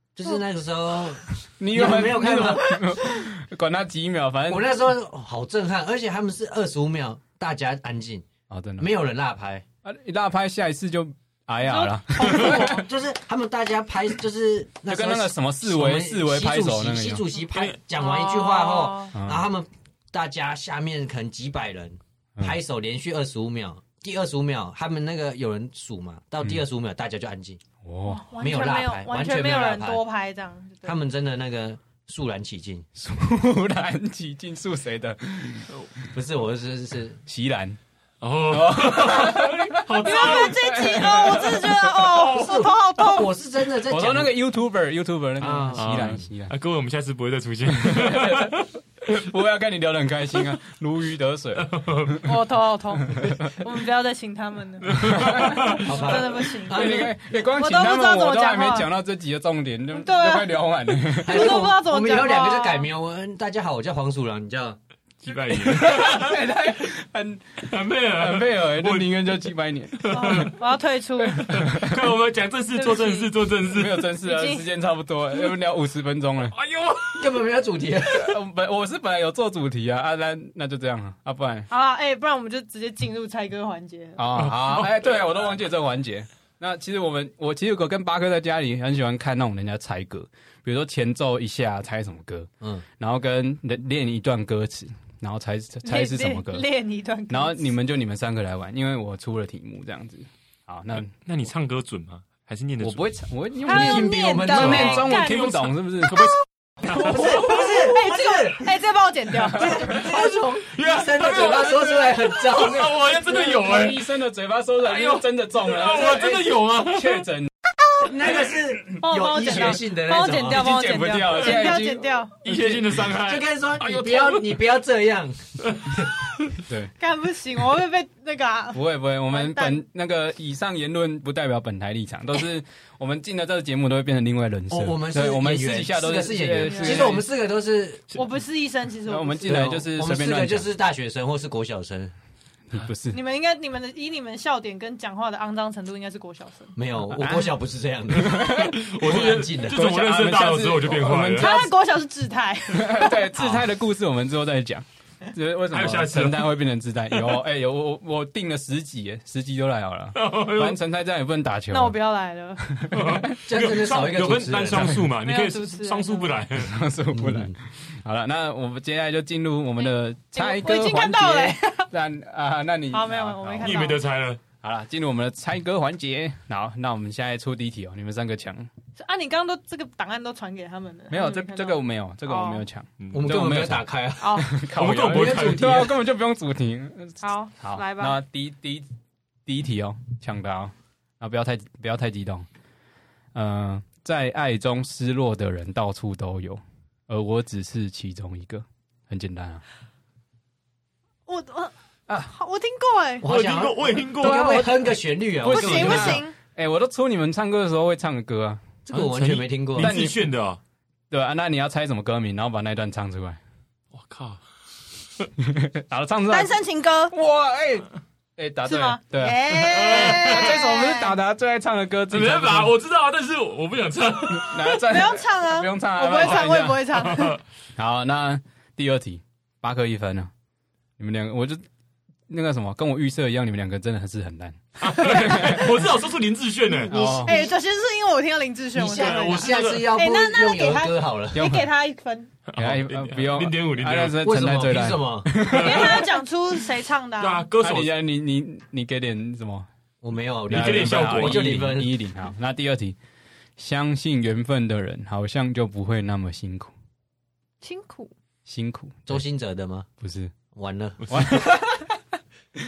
就是那个时候，你有你没有看吗？管他几秒，反我正那时候哦好震撼，而且他们是二十五秒，大家安静，哦，真的没有人落 拍，啊，一大拍，下一次就哎呀了，就是他们大家拍，就是那就时跟候那个什么四什么维四维拍手那个一习主席习样，主席拍讲完一句话后，哦，然后他们大家下面可能几百人嗯拍手，连续二十五秒。第二十五秒，他们那个有人数嘛，到嗯第二十五秒大家就安静， 哇，完没有全辣没有拍，完完全全没没有有辣人拍多拍这样。对他们真的那个肃然起敬。突然挤进宿谁的不是，我是是是席兰，哦，你们看这一集哦，我真的觉得哦，我头好痛。我是真的在我说讲那个 YouTuber YouTuber 那啊个席啊兰席兰，啊，各位，我们下次不会再出现。我要跟你聊得很开心啊，如鱼得水，我头好痛，我们不要再请他们了，好吧真的不行。对啊哎你看，你光请他我都不知道们，怎我么都还讲话没讲到这集的重点，就就对啊快聊完了。还我是都不知道怎么我们以后讲两话个就改名，我们大家好，我叫黄鼠狼，你叫几百年，对，他很很配很合。配合欸，那宁愿就几百年，哦我要退出，快， 我们讲正事，对做不起正事，做正没有事。真事啊，已经时间差不 多了，要不聊五十分钟了。哎呦，根本没有 主题。呃本我是本来有做主题啊，啊那那就这样了，啊不然好啊，哎、不然我们就直接进入猜歌环节了。啊好哎对我都忘记了这个环节。那其实我们我其实我跟八哥在家里很喜欢看那种人家猜歌，比如说前奏一下猜什么歌，嗯，然后跟练练一段歌词，然后猜猜是什么歌，练练一段歌词。然后你们就你们三个来玩，因为我出了题目这样子。好，那那你唱歌准吗？还是念的？我不会，唱，我会因为他我要听比我念们的准念欸念中文干听不懂，是 不是？可不可以？不是不是，哎、这个哎、这个帮我剪 掉。他从医生的嘴巴说出来很糟。啊，我好像真的有 哎，医生的欸嘴巴说出来，哎因呦为真的中 了，啊，我真的有啊。确 诊， 那个是帮我帮有我医剪学掉，性的帮那我剪种，掉，帮我已经剪剪不掉了剪现在掉，已经剪掉，医学性的伤害就，跟说哎你呦不要你不要这样，对，干不行，我会被那个、啊。不会不会，我们完蛋本那个以上言论不代表本台立场，都 是我们进了这个节目都会变成另外人设。哦哦我我们是对，我们演私员底下都四个是演员，对是其实我们四个都是。哦我不是医生，其实那我我不们是进来就是我随便们四个乱就讲，是大学生或是国小生，不是你们应该你们的以你们笑点跟讲话的肮脏程度，应该是国小生。没有，我国小不是这样的，我是是安静的自。从我认识大佬之后，我就变坏了。 他的国小是智态，啊对，自带的故事我们之后再讲。就是为什还有下么次哦陈太会变成自带？有 哎、有我我我定了十集耶，十集都来 好了。哎反正陈太这样也不能打球。啊那我不要来了。这样真的少一个有主分持单双人。嗯数嘛？你可以没有主持人双数不来，要，所以我不来。嗯好了，那我们接下来就进入我们的猜歌哎我已经环看节到了。 那啊，那你好没有我没看你也没得猜了。好了，进入我们的猜歌环节。好，那我们现在出第一题哦，你们三个抢。啊，你刚刚都这个档案都传给他们了，没有，他这们看到哦这个我没有，这个我没有抢。 我嗯们根本没有打开啊！好我们根本不会没有主看题。对啊，根本就不用主 题。好 好，来吧那第一第一第一题哦，抢答哦，啊，不要太不要太激动。嗯、在爱中失落的人到处都有，而我只是其中一个。很简单啊，我我啊，我听过哎，我我好有听想啊过，我也听过啊我。该不会哼个旋律啊？不不我根本行就不知道，行，哎、我都出你们唱歌的时候会唱的歌啊，这个我完全没听过。林志炫的哦，对啊，那你要猜什么歌名，然后把那一段唱出来。 我靠，好了，唱出来单。身情歌哇，哎、哎、答是对吗了，？啊对啊、 耶这首不是达达最爱唱的歌，自己没唱办不法，出我知道啊，但是我不想唱。来再不用唱啊，不用唱啊，我不会来唱，我也不。会唱。一下好，那第二题，八颗一分了，啊你们两个，我就那个什么，跟我预设一样，你们两个真的是很烂。我至少说出林志炫呢。哦， 哎，这其实是因为我听到林志炫，你我才下会我你来是下次要不哎那那用给有他歌好了。你给他一分，哎好呃不用零点五，零啊点那五。是为陈什太么？最凭烂什。么？因为他要讲出谁唱的对啊，啊。歌啊手你啊你你你给点什么？我没有，你给点效果我就零分。一零好。那第二题，相信缘分的人，好像就不会那么辛苦，辛苦，辛苦。周兴哲的吗？不是，完了，